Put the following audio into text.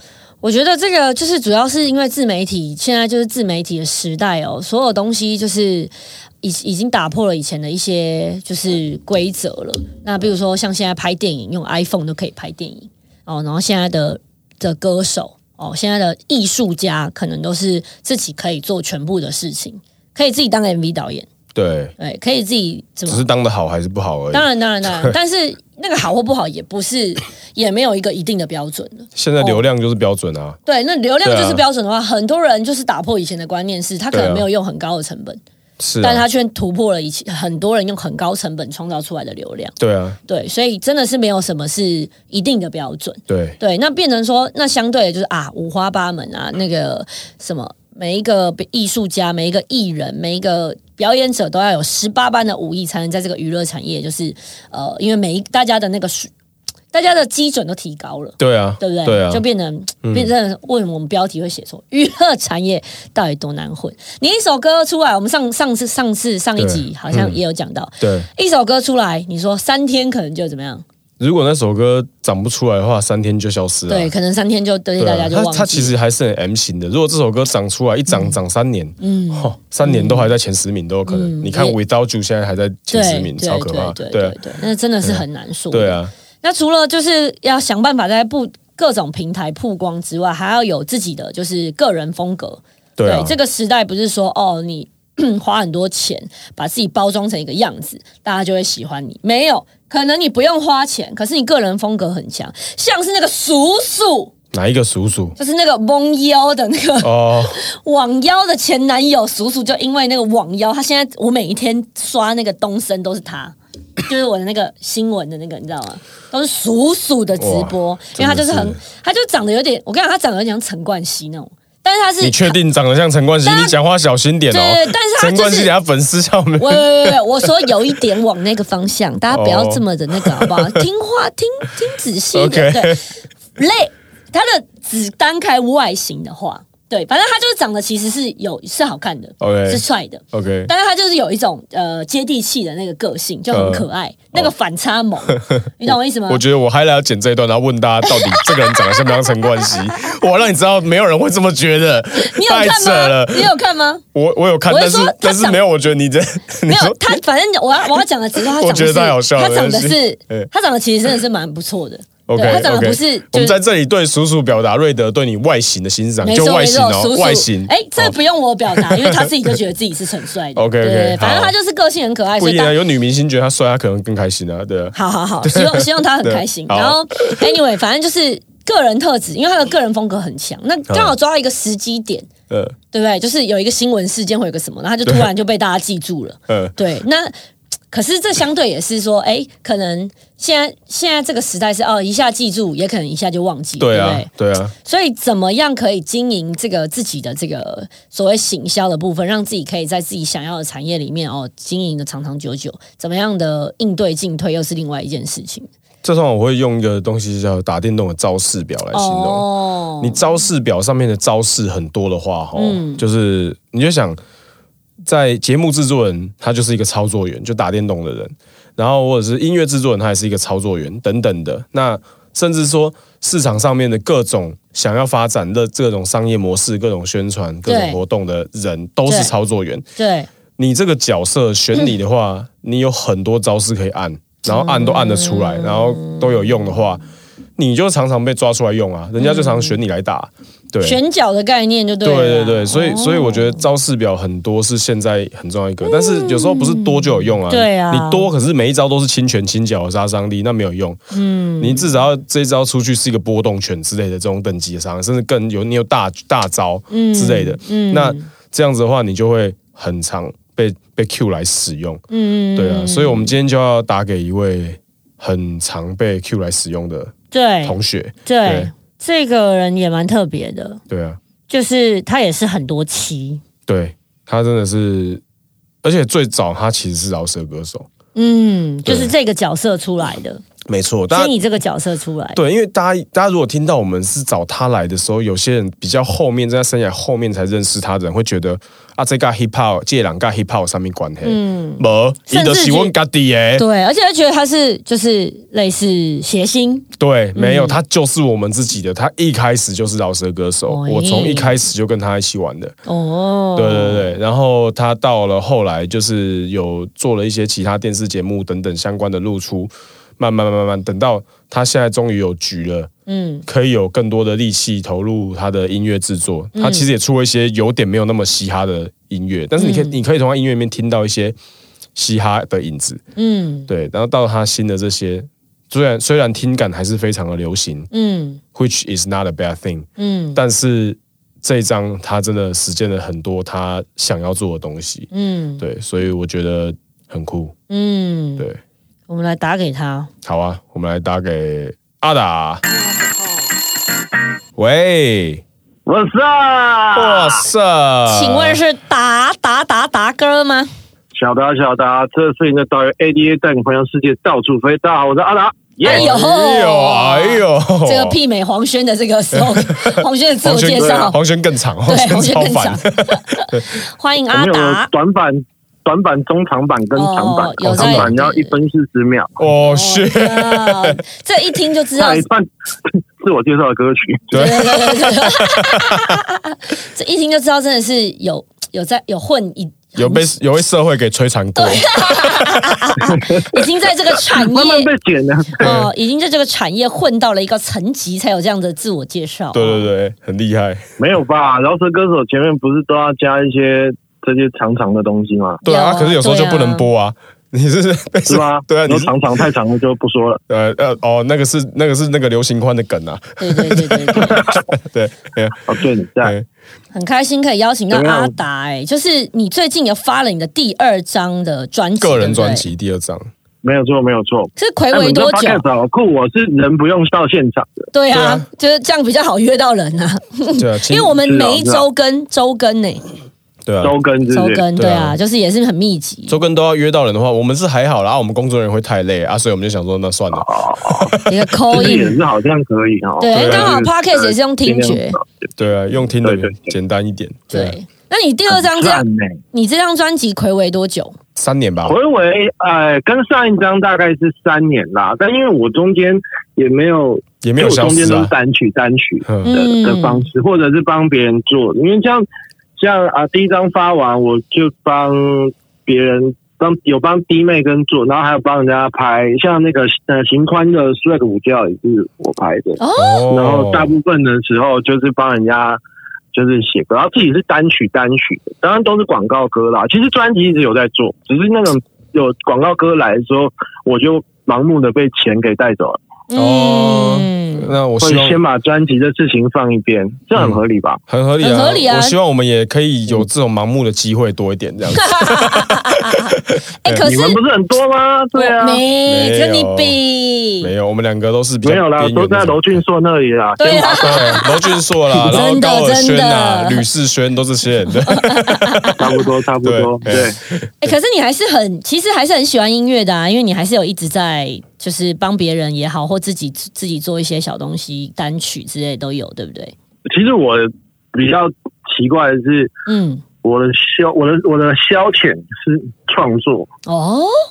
我觉得这个就是主要是因为自媒体现在就是自媒体的时代哦，所有东西就是已已经打破了以前的一些就是规则了。那比如说像现在拍电影用 iPhone 都可以拍电影哦，然后现在的的歌手哦，现在的艺术家可能都是自己可以做全部的事情，可以自己当 MV 导演，对，对，可以自己怎只么是当的好还是不好而已当。然，当然，当 然，但是那个好或不好也不是，也没有一个一定的标准了。现在流量就是标准啊，对，那流量对啊就是标准的话，很多人就是打破以前的观念是，他可对能啊没有用很高的成本，是但啊，他却突破了以前很多人用很高成本创造出来的流量。对啊，对，所以真的是没有什么是一定的标准。对对，那变成说，那相对的就是啊，五花八门啊，那个什么，每一个艺术家、每一个艺人、每一个表演者都要有十八般的武艺，才能在这个娱乐产业，就是呃，因为每一大家的那个水大家的基准都提高了。对啊，对不对？对啊就，变成变成为什么我们标题会写错？ 娱乐产业到底多难混？你一首歌出来，我们上上次上次上一集对嗯好像也有讲到，对一首歌出来，你说三天可能就怎么样如果那首歌长不出来的话，三天就消失了。对，可能三天就啊对对大啊，家就它忘记。它其实还是很 M 型的。如果这首歌长出来，一长长三年，嗯，三年都还在前十名都有可能。你看嗯也 Without You 现在还在前十对名，对超可怕。对对对啊对对，那真的是很难说。对啊，那除了就是要想办法在不各种平台曝光之外，还要有自己的就是个人风格。对啊，这个时代不是说哦你。 花很多钱把自己包装成一个样子，大家就会喜欢你。没有，可能你不用花钱，可是你个人风格很强，像是那个叔叔，哪一个叔叔？就是那个蒙腰的那个 哦，网妖的前男友叔叔，就因为那个网妖，他现在我每一天刷那个东森都是他，就是我的那个新闻的那个，你知道吗？都是叔叔的直播哇，因为他就是真很的，他就长得有点，我跟你讲，他长得有点像陈冠希那种，但是他是你确定长得像陈冠希？你讲话小心点哦 对。但是他就陈是冠希，他粉丝笑没喂喂喂喂，我说有一点往那个方向，大家不要这么的那个，好不好？听话，听听仔细一点。哦 OK 对，类他的只单开外形的话，对，反正他就是长得其实是有是好看的 OK 是帅的。 ？OK，但是他就是有一种呃接地气的那个个性，就很可爱，那个反 差萌，你懂我意思吗？我觉得我还来要剪这一段，然后问大家到底这个人长得像不像陈 冠希？我让你知道没有人会这么觉得，你有太看扯吗了？。你有看吗？我我有看，我但是是说他但是长没有，我觉得你这你没说有，他反正我要我要讲的只是他长我得觉得是，太好笑了他长得没关是系嗯，他长得其实真的是蛮不错的。 OK，对，他长得 OK 不是，我就们在是这里对叔叔表达瑞德对你外形的欣赏，没就错外没形错，哦叔，外叔形。。哎，这不用我表达，因为他自己就觉得自己是很帅 的。OK，OK，对反正好他就是个性很可爱，不所一以定大啊，有女明星觉得他帅，他可能更开心啊，对啊。好好好，希望希望他很开心。对好然后 anyway，反正就是个人特质，因为他的个人风格很强，那刚嗯好抓到一个时机点，呃对不对？就是有一个新闻事件，会有个什么，然后他就突然就被大家记住了。呃，对，那可是这相对也是说，哎，可能现在现在这个时代是哦，一下记住，也可能一下就忘记，对不啊对？，对啊，所以怎么样可以经营这个自己的这个所谓行销的部分，让自己可以在自己想要的产业里面哦经营的长长久久？怎么样的应对进退又是另外一件事情这上我会用一个东西叫打电动的招式表来形容。哦嗯你招式表上面的招式很多的话，哈、就是你就想，在节目制作人他就是一个操作员，就打电动的人，然后或者是音乐制作人他也是一个操作员等等的。那甚至说市场上面的各种想要发展的各种商业模式、各种宣传、各种对活动的人都是对操作员。对你这个角色选你的话，你有很多招式可以按，然后按都按得出来，然后都有用的话，你就常常被抓出来用啊，人家就常选你来打，对。选角的概念就对啊哦对了啦，对对，所以所以我觉得得招式表很多是现在很重要一个，但是有时候不是多就有用啊。嗯对啊你多可是每一招都是轻拳轻脚的杀伤力，那没有用。嗯，你至少要这一招出去是一个波动拳之类的这种等级的伤，甚至更有你有大大招之类的。嗯，那这样子的话，你就会很常被被 Q 来使用。嗯对啊，所以我们今天就要打给一位很常被 Q 来使用的对同学。对对这个人也蛮特别的，对啊，就是他也是很多期，对他真的是，而且最早他其实是饶舌歌手。嗯，就是对这个角色出来的，没错，大是家你这个角色出来的。对，因为大家大家如果听到我们是找他来的时候，有些人比较后面在他生涯后面才认识他的人，会觉得啊，这个 hip hop 这两个 hip hop 有上面关系，嗯，无，甚伊至都喜欢觉家己的，对，而且他觉得他是就是类似谐星，对，没嗯有，他就是我们自己的，他一开始就是饶舌歌手，哦我从咦一开始就跟他一起玩的，哦，对对对，然后他到了后来就是有做了一些其他电视节目等等相关的露出，慢慢慢慢慢，等到他现在终于有局了，嗯，可以有更多的力气投入他的音乐制作。他其实也出过一些有点没有那么嘻哈的音乐，但是你可以、你可以从他音乐里面听到一些嘻哈的影子，嗯对，然后到他新的这些。虽然虽然听感还是非常的流行嗯，which is not a bad thing，嗯但是这一张他真的实践了很多他想要做的东西，嗯对，所以我觉得很酷。嗯，对，我们来打给他，好啊，我们来打给阿达。喂， What's up？哇塞，请问是达达达达哥吗？小达，小达，这是你的导游 ADA 带你环游世界，到处飞。大家好，我是阿达。耶、哎呦哎呦，哎呦，这个媲美黄轩的这个时候，黄轩的自黄我轩介绍，黄轩更长，黄对，轩黄轩超更烦长。，欢迎我阿们有达，短板，短板、中长板跟长板哦，有长板在要一分四十秒，哦，是是，这一听就知道那一，段 自我介绍的歌曲，对对对对对这一听就知道真的是有有在有混一，有被有被社会给摧残过，已经在这个产慢慢业被剪了。哦，已经在这个产业混到了一个层级，才有这样的自我介绍。对对对，很厉害，没有吧？饶舌歌手前面不是都要加一些这些长长的东西吗？对啊，有啊可是有时候就不能播啊，你是 被 是吗？对啊，你你说是长长太长了就不说了。呃呃哦，那个是那个是那个刘行欢的梗啊， 对对对对对，对，哎呀哦，对，你在哎很开心可以邀请到怎么样阿达，哎，就是你最近也发了你的第二张的专辑，个人对不对专辑第二张，没有错，没有错。是暌哎违你这多久？ podcast 好酷，我是人不用到现场的。对对啊啊，就是这样比较好约到人啊，对啊，因其为实我们是啊每一是啊周更周更呢，对啊，周更是呃周不是？更对对啊啊，就是也是很密集。周更都要约到人的话，我们是还好啦，我们工作人员会太累啊，所以我们就想说，那算了，啊一个 call 就是也 in，是好像可以哦。对就是刚好 podcast 也是用听觉对啊，用听的对对对简单一点，啊对。那你第二张很这样赞，呢。你这张专辑暌违多久？三年吧，回为呃，跟上一张大概是三年啦，但因为我中间也没有，也没有因为消我中间失都是啊，单曲单曲，嗯，嗯的的方式，或者是帮别人做，因为像像啊，第一张发完我就帮别人帮有帮弟妹跟做，然后还有帮人家拍，像那个呃邢宽的 swag 舞教也是我拍的，哦，哦然后大部分的时候就是帮人家。就是写歌，然后自己是单曲单曲的，当然都是广告歌啦。其实专辑一直有在做，只是那种有广告歌来的时候，我就盲目的被钱给带走了，哦嗯，那我会希望先把专辑的事情放一边，这很合理吧？很合理啊，很合理啊我希望我们也可以有这种盲目的机会多一点，这样子。哎，可你是嗯们不是很多吗？对啊，没没跟你有 比，没有，我们两个都是比较没有啦，边缘都的在种娄俊硕那里 啦。对啊，对，娄俊硕 啦，然后真的高尔宣啊真，的吕世轩都这些人的，差不多，差不多。对对，哎、可是你还是很，其实还是很喜欢音乐的啊，因为你还是有一直在就是帮别人也好，或自己自己做一些小东西、单曲之类都有，对不对？其实我比较奇怪的是，嗯，我的消我的我的消遣是创作，哦